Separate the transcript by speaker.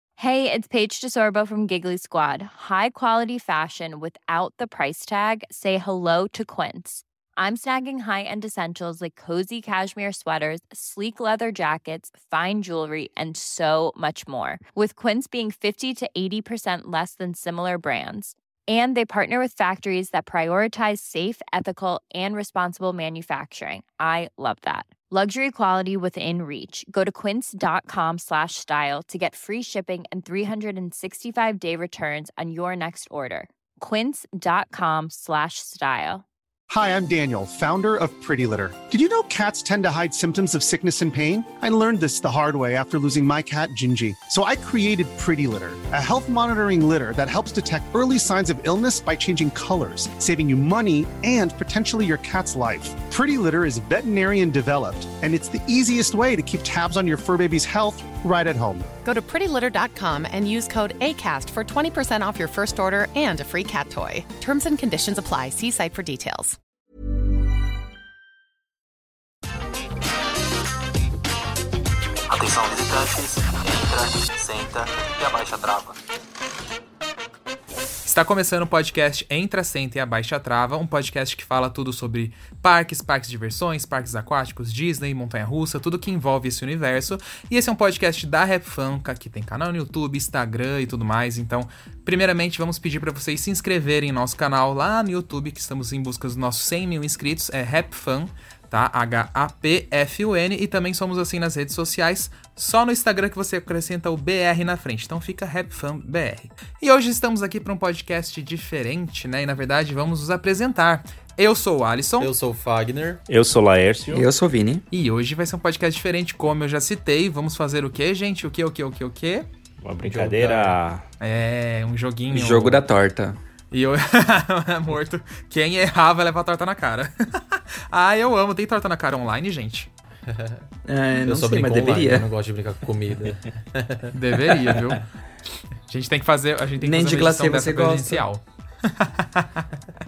Speaker 1: Hey, it's Paige DeSorbo from Giggly Squad. High quality fashion without the price tag. Say hello to Quince. I'm snagging high-end essentials like cozy cashmere sweaters, sleek leather jackets, fine jewelry, and so much more. With Quince being 50 to 80% less than similar brands. And they partner with factories that prioritize safe, ethical, and responsible manufacturing. I love that. Luxury quality within reach. Go to quince.com slash style to get free shipping and 365 day returns on your next order. Quince.com slash style.
Speaker 2: Hi, I'm Daniel, founder of Pretty Litter. Did you know cats tend to hide symptoms of sickness and pain? I learned this the hard way after losing my cat, Gingy. So I created Pretty Litter, a health monitoring litter that helps detect early signs of illness by changing colors, saving you money and potentially your cat's life. Pretty Litter is veterinarian developed, and it's the easiest way to keep tabs on your fur baby's health right at home.
Speaker 3: Go to prettylitter.com and use code ACAST for 20% off your first order and a free cat toy. Terms and conditions apply. See site for details.
Speaker 4: Atenção visitantes, entra, senta e abaixa a trava.
Speaker 5: Está começando o podcast Entra, Senta e Abaixa a Trava, um podcast que fala tudo sobre parques, parques de diversões, parques aquáticos, Disney, montanha-russa, tudo que envolve esse universo. E esse é um podcast da Rap Funka, que tem canal no YouTube, Instagram e tudo mais. Então, primeiramente, vamos pedir para vocês se inscreverem em nosso canal lá no YouTube, que estamos em busca dos nossos 100 mil inscritos, é Rap Fun, tá? H-A-P-F-U-N. E também somos assim nas redes sociais, só no Instagram que você acrescenta o BR na frente. Então fica RapFanBR. E hoje estamos aqui para um podcast diferente, né? E na verdade vamos nos apresentar. Eu sou o Alisson.
Speaker 6: Eu sou o Fagner.
Speaker 7: Eu sou Laércio.
Speaker 8: Eu sou o Vini.
Speaker 5: E hoje vai ser um podcast diferente, como eu já citei. Vamos fazer o quê, gente? O quê, o quê, o quê, o quê?
Speaker 7: Uma brincadeira.
Speaker 5: É, um joguinho.
Speaker 8: Jogo da torta.
Speaker 5: E eu, morto, quem errava leva a torta na cara. ah, eu amo. Tem torta na cara online, gente?
Speaker 8: É,
Speaker 6: eu
Speaker 8: não
Speaker 6: só
Speaker 8: sei,
Speaker 6: brinco
Speaker 8: mas
Speaker 6: online, eu
Speaker 8: deveria.
Speaker 6: não gosto de brincar com comida.
Speaker 5: Deveria, viu? A gente tem que fazer, a gente tem que
Speaker 8: Nem
Speaker 5: fazer
Speaker 8: de
Speaker 5: uma edição
Speaker 8: glacê
Speaker 5: dessa
Speaker 8: você gosta.
Speaker 5: presencial.